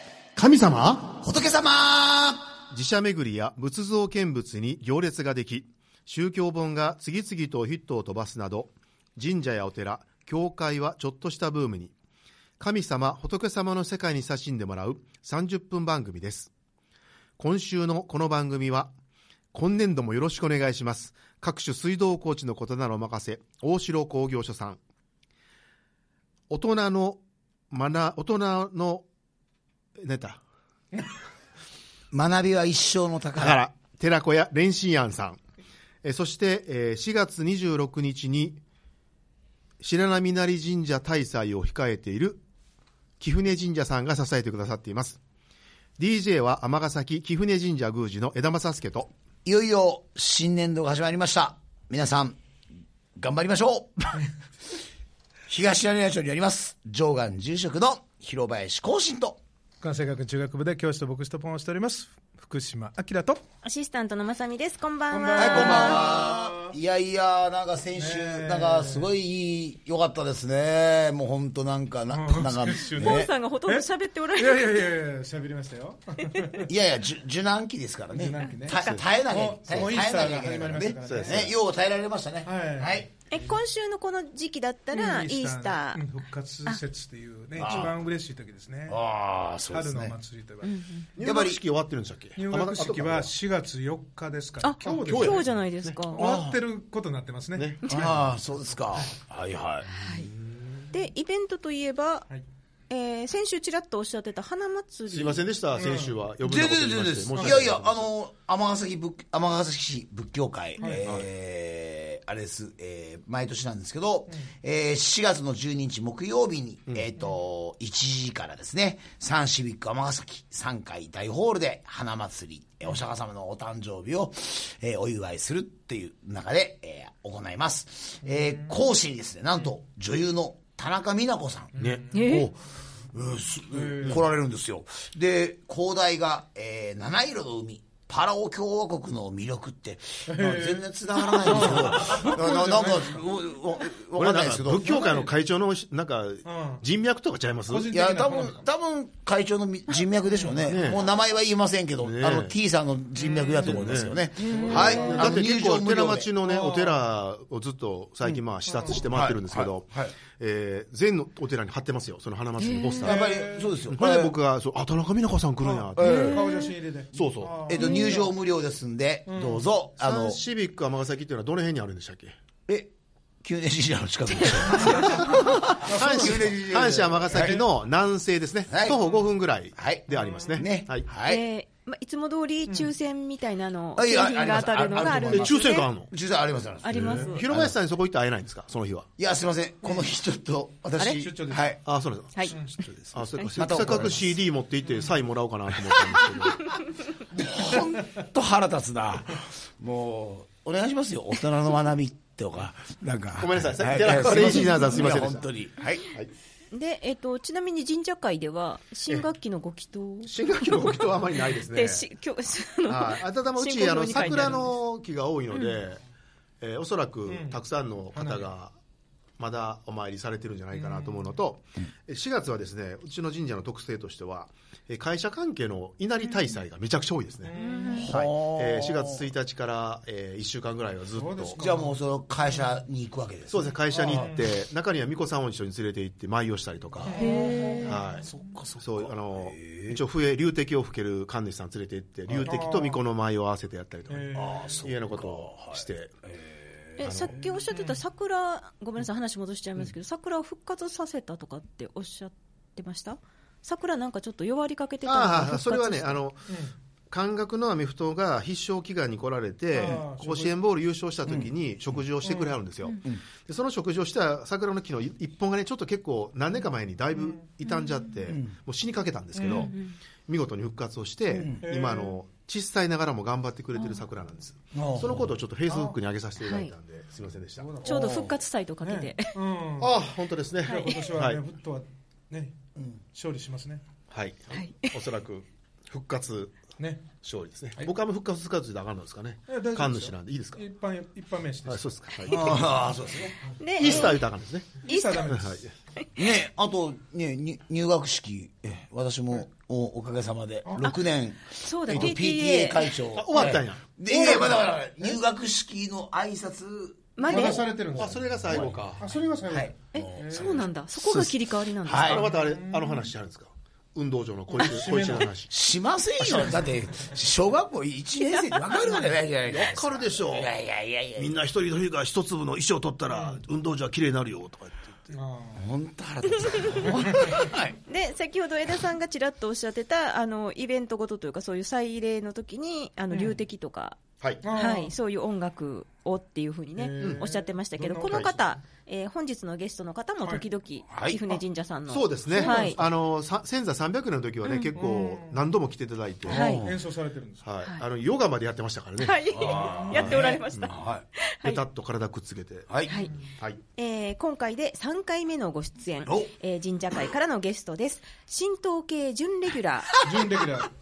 神様仏様寺社巡りや仏像見物に行列ができ宗教本が次々とヒットを飛ばすなど神社やお寺教会はちょっとしたブームに神様仏様の世界に差しんでもらう30分番組です今週のこの番組は今年度もよろしくお願いします各種水道工事のことならお任せ大城工業所さん大人のマナー大人の何だ学びは一生のだ宝。から、寺子屋蓮心庵さん。えーそして、えー4月26日に、白波成神社大祭を控えている、貴船神社さんが支えてくださっています。DJ は尼崎貴船神社宮司の枝正助と、いよいよ新年度が始まりました。皆さん、頑張りましょう東成谷町にあります、上岸住職の広林浩信と、関西学院中学部で教師と牧師とポンをしております福島明とアシスタントのまさみです。こんばんは。はい、こんばんは。いやいや、なんか先週、なんかすごいいい良かったですね。もう本当なんか、ななんか、ね、ポンさんがほとんど喋っておられいる。やいやいやいや喋りましたよいやいや、じゅ受難期ですからね。受難期ねた耐えなきゃも、う耐えもうイン耐えスタなーきゃいがけないか始まらりまねしたからね。ね、よう耐えられましたね。はいはい。え、今週のこの時期だっ たら、イースタうんー。復活節というね一番嬉しい時ですねああ、そうで春すのおね。祭りといえばや入っぱり学式終わってるんでしたっけ入学式あはまだ後か4月4日ですからあ、今今日日ですじゃないですか。終わってることになってますねああ、そうですか。はいはい。で、イベントといえば、はいえー先週ちらっとおっしゃってた花祭り。すいませんでした、先週は。余分全なこと然全言いま然しです。て申しい訳やないや、あの、尼崎仏、尼崎市仏教会、えーあれです、えー毎年なんですけど、えー4月の12日木曜日に、えっ、と、1時からですね、サンシビック尼崎3階大ホールで花祭り、えーお釈迦様のお誕生日を、えーお祝いするっていう中で、えー行います。えー講師にですね、なんと女優の田中美奈子さん。ね。を、うんす来られるんですよ。で、広大が、えー七色の海。パラオ共和国の魅力って、まあ全然繋がらないんですけど、なななんか、ううわわか俺んなないんですけかど仏、教界の会長のなんか人脈とかちゃいます個人い的なや、多分、多分会長のみ人脈でしょうね。もう名前は言いませんけど、ねえあの T さんの人脈だと思いますよね。はい、だあっのて入結場構無寺料で町。のねお寺をずっと最近まあ視察して回ってるんですけど、えー全のお寺に貼ってますよその花祭りのポスタやっぱー。り、そうですよ。それで僕がそうあ田中美奈子さん来るんやって。顔写真入れでそうそえっと、入場無料ですんで、どうぞ、う。あの、シビック尼崎っていうのはどの辺にあるんでしたっけ？え、 宮殿神社の近くでしょ。阪神阪神尼崎の南西ですね。はい徒歩5分ぐらいはいでありますね。ね。はい。はえ。ーまいつも通り抽選みたいなの、うんあい景や品が当たるのがあるんえです、ね。抽選会あるの？実はありますありますあります。広林さんにそこ行って会えないんですかその日は？いや、すいません。この日ちょっと、あれ私、出張ですはい。あそうなんです。はい。あそれかせまったかく CD 持って行ってサインもらおうかなと思ったんですけど。本当腹立つな。もう、お願いしますよ。大人の学びとか、なんか。ごめんなさいは寺子はレイジーナーさんすいませんいやでし本た当に。はい。で、えっ、と、ちなみに神社会では、新学期のご祈祷。新学期の動きとはあまりないですね。で、し、今日、あの、はい、あただまあう進ち行あの表に書いてあ桜るんですの木が多いので、えーおそらくたくさんの方がまだお参りされてるんじゃないかなと思うのと、え4月はですねうちの神社の特性としてはえー会社関係の稲荷大祭がめちゃくちゃ多いですね、はいえー4月1日から、え1週間ぐらいはずっとそうですかじゃあもう、その会社に行くわけです。そうですね会社に行って中には巫女さんを一緒に連れて行って舞をしたりとか。はい、そそうあの一応笛流笛を吹ける神主さん連れて行って流笛と巫女の舞を合わせてやったりとか、えー家のことをして、えさっきおっしゃってた桜、ごめんなさい、話戻しちゃいますけど、桜を復活させたとかっておっしゃってました桜なんかちょっと弱りかけてたのがあ復あ活それはねあのの、感覚のアメフトが必勝祈願に来られてああ甲子園ボール優勝した時に食事をしてくれはるんですよ、でその食事をした桜の木の一本がねちょっと結構何年か前にだいぶ傷んじゃって、もう死にかけたんですけど、見事に復活をして、今あの小さいながらも頑張ってくれてる桜なんです、ああそのことをちょっとフェイスブックに上げさせていただいたんで、すみませんでした、ちょうど復活祭とかけて、ねうんああ本当ですね今年ははいねぶっとはね勝利しますねはい、おそらく復活ね勝利ですね。はい僕はあんま復活復活で上がるんですかねえ大丈夫。神主なんでいいですか。一般一般名詞です、はい、そうですか。はいああ、そうですね。でイースター言うたらあかんですね。イースターダメです、はい。ねあとね、に入学式、え私もおおかげさまで、6年、そうだえっと PTA PTA 会長。あ終わったんやはいで、いやいやまだまだ入学式の挨拶、ままでだされてるんですあ、それが最後か。あそれが最後、はい。えそうなんだそこが切り替わりなんですか、はいあれまたあれ、あの話あるんですか。運動場の小石、小石の話。しませんよ。だって、小学校1年生で分かるわけないじゃないですか。わかるでしょういやいやいやいや。みんな一人一人が一粒の石を取ったら、運動場は綺麗になるよとか言って。あ本当腹立つ。はいで先ほど江田さんがちらっとおっしゃってたあのイベントごとというかそういう祭礼の時にあの流敵とか、はい。ーあーはい、そういう音楽をっていうふうにねへーおっしゃってましたけどどんこなの方、えー本日のゲストの方も時々はい貴船神社さんの、そうですね。はいあの、さ千座300年の時はね、結構何度も来ていただいて。ははいい。ー演奏されてるんですあの、ヨガまでやってましたからね。はい、やっておられました、はペタッと体くっつけて。い。はい。はいはい。えー今回で3回目のご出演お、えー神社会からのゲストです神道系準レギュラ 準レギュラーー